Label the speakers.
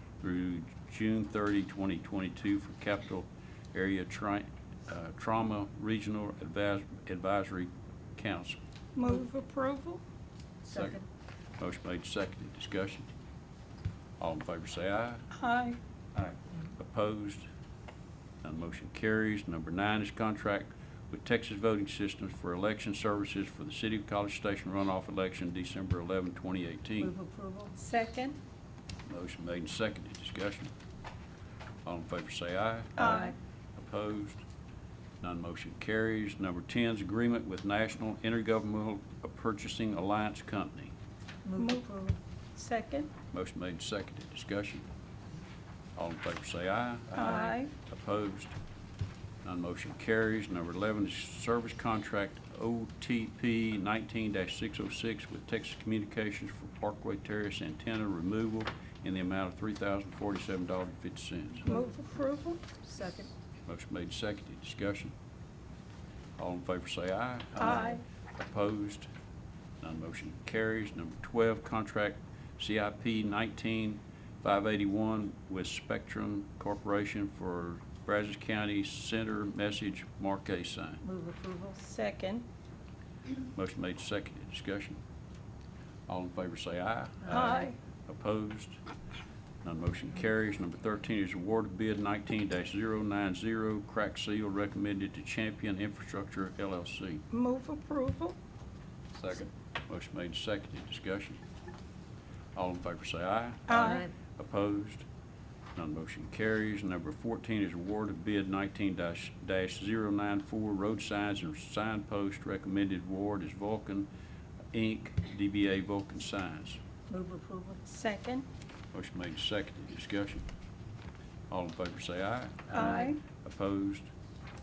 Speaker 1: through June 30, 2022 for Capital Area Tri- uh, Trauma Regional Advis- Advisory Council.
Speaker 2: Move approval?
Speaker 3: Second.
Speaker 1: Motion made, seconded, discussion. All in favor say aye.
Speaker 2: Aye.
Speaker 1: Aye. Opposed? None motion carries. Number nine is contract with Texas Voting Systems for election services for the City of College Station runoff election December 11, 2018.
Speaker 3: Move approval.
Speaker 2: Second?
Speaker 1: Motion made and seconded. Discussion. All in favor say aye.
Speaker 2: Aye.
Speaker 1: Opposed? None motion carries. Number 10 is agreement with National Intergovernmental Purchasing Alliance Company.
Speaker 3: Move
Speaker 2: Move.
Speaker 3: approval.
Speaker 2: Second?
Speaker 1: Motion made and seconded. Discussion. All in favor say aye.
Speaker 2: Aye.
Speaker 1: Opposed? None motion carries. Number 11 is service contract OTP 19-606 with Texas Communications for Parkway Terrace antenna removal in the amount of $3,047.50.
Speaker 2: Move approval?
Speaker 3: Second.
Speaker 1: Motion made, and seconded. Discussion. All in favor say aye.
Speaker 2: Aye.
Speaker 1: Opposed? None motion carries. Number 12, contract CIP 19-581 with Spectrum Corporation for Brazos County Center Message Marquee Sign.
Speaker 3: Move approval.
Speaker 2: Second?
Speaker 1: Motion made, seconded. Discussion. All in favor say aye.
Speaker 2: Aye.
Speaker 1: Opposed? None motion carries. Number 13 is award bid 19-090, crack seal recommended to Champion Infrastructure LLC.
Speaker 2: Move approval?
Speaker 1: Second. Motion made, and seconded. Discussion. All in favor say aye.
Speaker 2: Aye.
Speaker 1: Opposed? None motion carries. Number 14 is award of bid 19-094 road signs and signpost recommended award is Vulcan Inc., DBA Vulcan Signs.
Speaker 3: Move approval.
Speaker 2: Second?
Speaker 1: Motion made, and seconded. Discussion. All in favor say aye.
Speaker 2: Aye.
Speaker 1: Opposed?